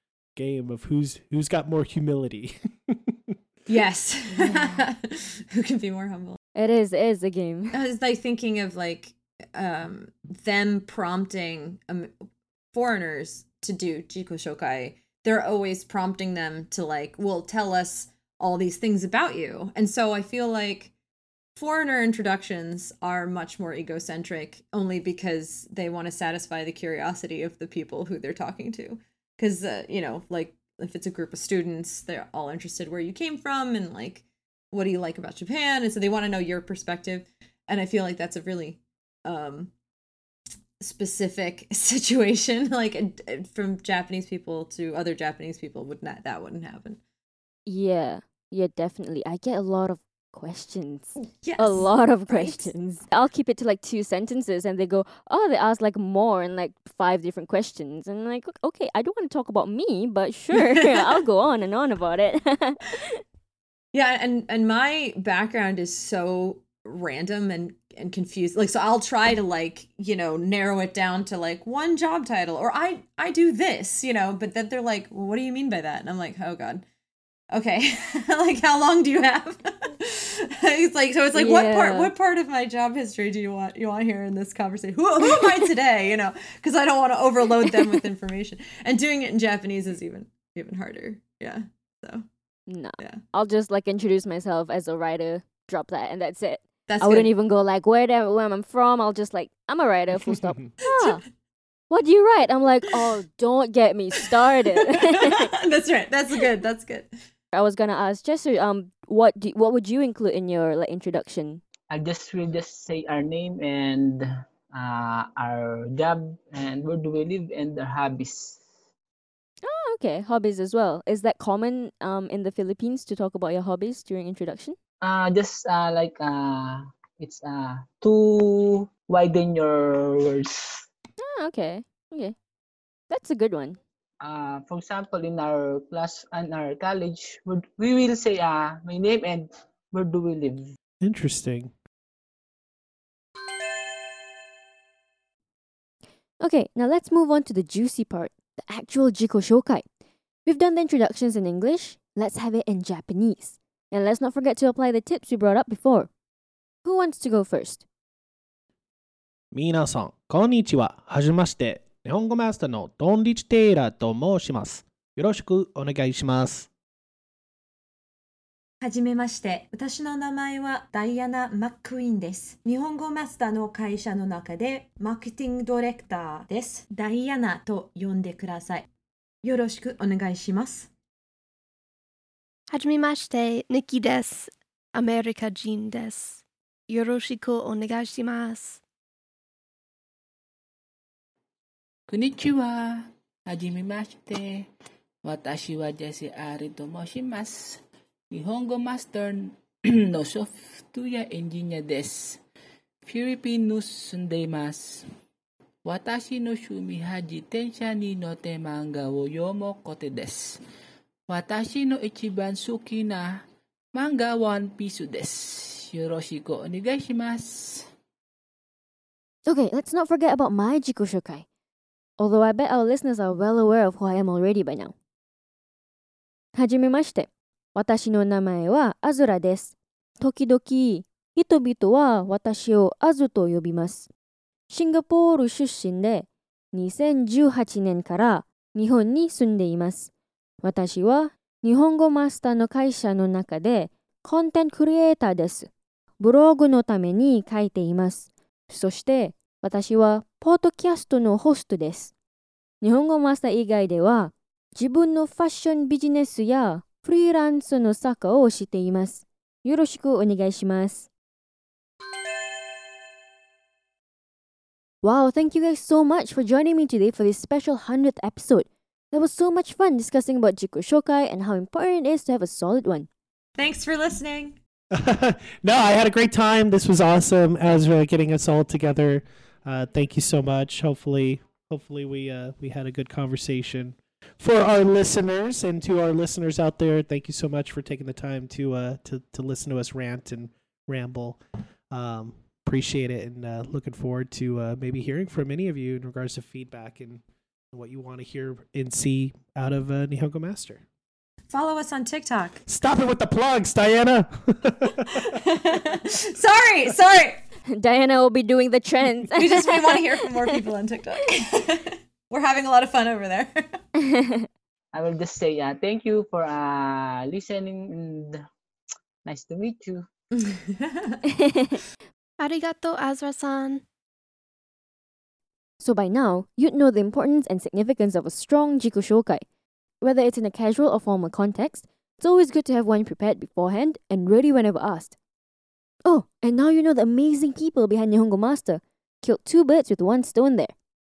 game of who's who's got more humility. yes who can be more humble it is it is a game. I was like thinking of like um them prompting um, foreigners to do jiko shokai. They're always prompting them to like, well, tell us all these things about you. And so I feel like foreigner introductions are much more egocentric only because they want to satisfy the curiosity of the people who they're talking to. Cuz uh, you know, like if it's a group of students, they're all interested where you came from and like what do you like about Japan? And so they want to know your perspective. And I feel like that's a really um specific situation like from Japanese people to other Japanese people would not that wouldn't happen. Yeah. Yeah, definitely. I get a lot of questions. Yes. a lot of right? questions. I'll keep it to like two sentences and they go, oh, they ask like more and like five different questions. And I'm like, "Ok- okay, I don't want to talk about me, but sure, I'll go on and on about it. Yeah, and and my background is so random and and confused. Like so I'll try to like, you know, narrow it down to like one job title or I I do this, you know, but then they're like, well, "What do you mean by that?" And I'm like, "Oh god." Okay. like how long do you have? it's like so it's like what part what part of my job history do you want you want to hear in this conversation? Who who am I today, you know? Cuz I don't want to overload them with information. And doing it in Japanese is even even harder. Yeah. So, nah. Yeah. I'll just like introduce myself as a writer, drop that, and that's it. That's I wouldn't even go like where, the, where I'm from. I'll just like, I'm a writer, full stop. Huh. What do you write? I'm like, oh, don't get me started. that's right. That's good. That's good. I was gonna ask Jesser, um, what do, what would you include in your like introduction? I just will just say our name and uh, our job and where do we live and our hobbies. Oh, okay, hobbies as well. Is that common um in the Philippines to talk about your hobbies during introduction? Uh, just uh, like uh, it's uh, to widen your words. Ah, okay, okay, that's a good one. uh, for example, in our class and our college, we will say uh, my name and where do we live. Interesting. Okay, now let's move on to the juicy part, the actual Jiko Shokai. We've done the introductions in English, let's have it in Japanese. And let's not forget to apply the tips we brought up before. Who wants to go first? 皆さん、こんにちは。はじめまして。日本語マスターのドンリチ・テイラーと申します。よろしくお願いします。はじめまして。私の名前はダイアナ・マックウィンです。日本語マスターの会社の中でマーケティングディレクターです。ダイアナと呼んでください。よろしくお願いします。はじめまして、ニキです。アメリカ人です。よろしくお願いします。こんにちは。はじめまして。私はジェシアリと申します。日本語マスターのソフトウェアエンジニアです。フィリピンに住んでいます。私の趣味は自転車に乗って漫画を読むことです。私の一番好きな漫画ワンピースです。よろしくお願いします。Okay, let's not forget about my Jiko Shokai. Although I bet our listeners are well aware of who I am already by now. はじめまして。私の名前はアズラです。時々、人々は私をアズと呼びます。シンガポール出身で、2018年から日本に住んでいます。私は日本語マスターの会社の中でコンテンツクリエイターです。ブログのために書いています。そして私はポッドキャストのホストです。日本語マスター以外では自分のファッションビジネスやフリーランスの作家をしています。よろしくお願いします。Wow, thank you guys so much for joining me today for this special 100th episode. That was so much fun discussing about Jiko Shokai and how important it is to have a solid one. Thanks for listening. no, I had a great time. This was awesome. Azra getting us all together. Uh, thank you so much. Hopefully, hopefully we uh, we had a good conversation. For our listeners and to our listeners out there, thank you so much for taking the time to uh, to to listen to us rant and ramble. Um, appreciate it and uh, looking forward to uh, maybe hearing from any of you in regards to feedback and what you want to hear and see out of uh, Nihongo Master. Follow us on TikTok. Stop it with the plugs, Diana. sorry, sorry. Diana will be doing the trends. we just want to hear from more people on TikTok. We're having a lot of fun over there. I will just say uh, thank you for uh, listening and nice to meet you. Arigato, Azra-san. So by now, you'd know the importance and significance of a strong Jiko Shokai. Whether it's in a casual or formal context, it's always good to have one prepared beforehand and ready whenever asked. Oh, and now you know the amazing people behind Nihongo Master. Killed two birds with one stone there.